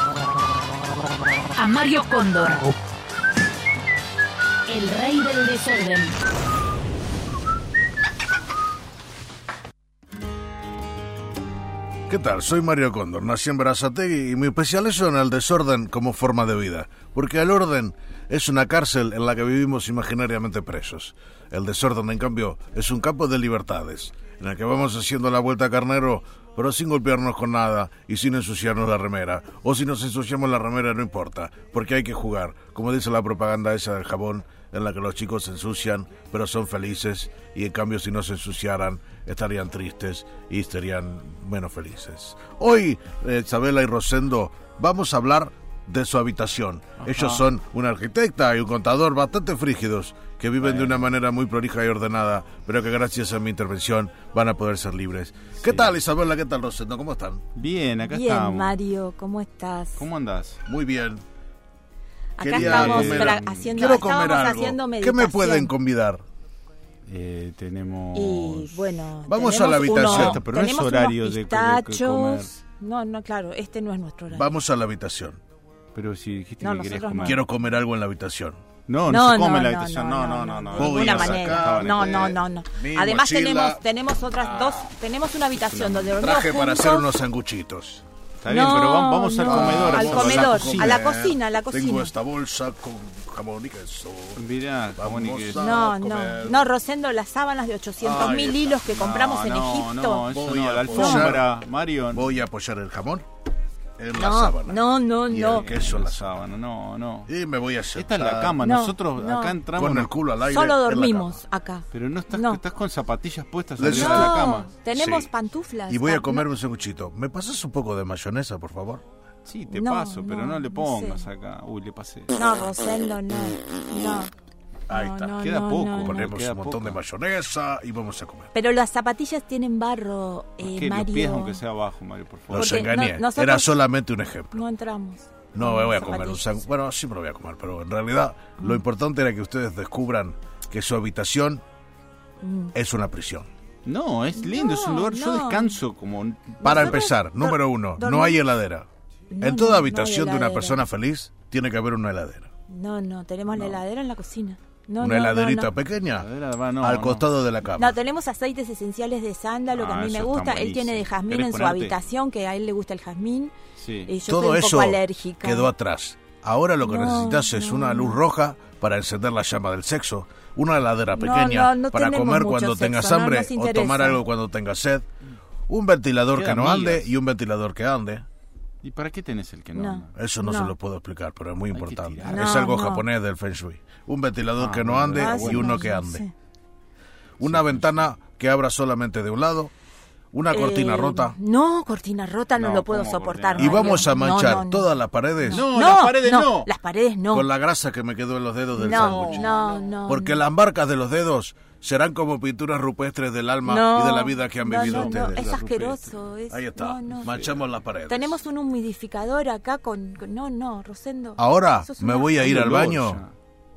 a Mario Cóndor, el rey del desorden. ¿Qué tal? Soy Mario Cóndor, nací en Berazategui y mi especializo en el desorden como forma de vida, porque el orden es una cárcel en la que vivimos imaginariamente presos. El desorden, en cambio, es un campo de libertades, en el que vamos haciendo la vuelta a carnero, pero sin golpearnos con nada y sin ensuciarnos la remera. O si nos ensuciamos la remera no importa, porque hay que jugar, como dice la propaganda esa del jabón, en la que los chicos se ensucian, pero son felices, y en cambio si no se ensuciaran, estarían tristes y estarían menos felices. Hoy, eh, Isabela y Rosendo, vamos a hablar de su habitación. Ellos son una arquitecta y un contador bastante frígidos, que viven de una manera muy prolija y ordenada, pero que gracias a mi intervención van a poder ser libres. ¿Qué tal Isabela? ¿Qué tal Rosendo? ¿Cómo están? Bien, acá Bien, estamos. Mario, ¿cómo estás? ¿Cómo andás? Muy bien. Acá Quería estamos comer tra- algo. haciendo, Quiero comer estábamos algo. haciendo ¿Qué meditación. me pueden convidar? Eh, tenemos... Y bueno, Vamos a tenemos la habitación. unos- Este, pero no es tenemos horario unos de co- de co- pistachos. No, no, claro, este no es nuestro horario. Vamos a la habitación. Pero si dijiste No, que querías nosotros comer. no. Quiero comer algo en la habitación. No, no, No, se come no, en la no, habitación. No, no, no. no, De ninguna Voy a manera. sacar No, este- no, no, no. mi Además mochila. tenemos tenemos otras dos, tenemos una habitación donde dormimos Traje para hacer juntos. unos sanguchitos. Está bien, pero vam- vamos, No, al comedor. al vamos comedor, la cocina. a la cocina, a la Tengo cocina. esta bolsa con jamón y queso. Mirá, Vamos Moni, que- a- No, comer. no, no, Rosendo, las sábanas de 800 Ahí mil está. hilos que compramos No, en no, Egipto. No, eso Voy no, a la apoyar. alfombra, Mario. Voy a apoyar el jamón en la no, sábana. no, no, Y no. el queso en la la sábana. sábana, no, no. Y me voy a hacer. Esta es la cama, No, nosotros no. acá entramos... Con el culo al aire. Solo en la dormimos cama. acá. Pero no estás, No. estás con zapatillas puestas Les- arriba de la No, cama. tenemos Sí. pantuflas. Y voy a pa- comer un sanguchito. ¿Me pasas un poco de mayonesa, por favor? Sí, te No, paso, pero no, no le no pongas sé. acá. Uy, le pasé. No, Rosendo, no. No. Ahí No, está. no, Queda Ah, no, poco, no, ponele. no. Ponemos queda un montón poco. de mayonesa y vamos a comer. Pero las zapatillas tienen barro, eh, Que los Mario. pies, aunque sea abajo, Mario, por favor. Los Porque engañé. no- nosotros- Era solamente un ejemplo. No entramos. No Con me voy a las comer un zapatillas. sándwich. Bueno, sí me lo voy a comer, pero en realidad lo importante era que ustedes descubran que su habitación Mm. es una prisión. No, es lindo, es un No, lugar. Yo no. descanso como. un- Para Nosotros empezar, dor- número uno, no dormimos- hay heladera. No, en no, no toda hay habitación de una heladera. persona feliz tiene que haber una heladera. No, no, tenemos la heladera en la cocina. No, una no, heladerita no, no. pequeña Heladera, va, no, al no. costado de la cama. No, tenemos aceites esenciales de sándalo que Ah, a mí me eso gusta. está Él tiene de buenísimo. jazmín ¿Querés en su ponerte? habitación, que a él le gusta el jazmín. Y Sí. yo Todo soy un eso poco alérgica. quedó atrás. Ahora lo que No, necesitas es no, una no. luz roja para encender la llama del sexo, una heladera No, pequeña no, no para tenemos comer mucho cuando sexo, tengas no hambre nos o interesa. tomar algo cuando tengas sed, un ventilador Queda que no ande amigas. y un ventilador que ande. ¿Y para qué tenés el que no? No. anda? Eso no, se No. lo puedo explicar, pero es muy que importante. tirar. es No, algo no. japonés del Feng Shui. Un ventilador Ah, que no bueno, ande Ah, bueno, eso y bueno. uno no, que no ande. sé. Una ventana que abra solamente de un lado, una cortina Eh, rota. No, cortina rota no, No, lo puedo ¿cómo soportar. Y cortina? Mario. vamos a No, manchar no, no. todas las paredes No, las paredes no. Las paredes no. con la grasa que me quedó en los dedos del no, sándwich. no, no. Porque no. las marcas de los dedos serán como pinturas rupestres del alma No, y de la vida que han no, vivido no, no, ustedes. Es asqueroso. es- Ahí está, no, no. manchamos las paredes. Tenemos un humidificador acá con. con- No, no, Rosendo. Ahora Sos me una- voy a ir Un al olor baño ya.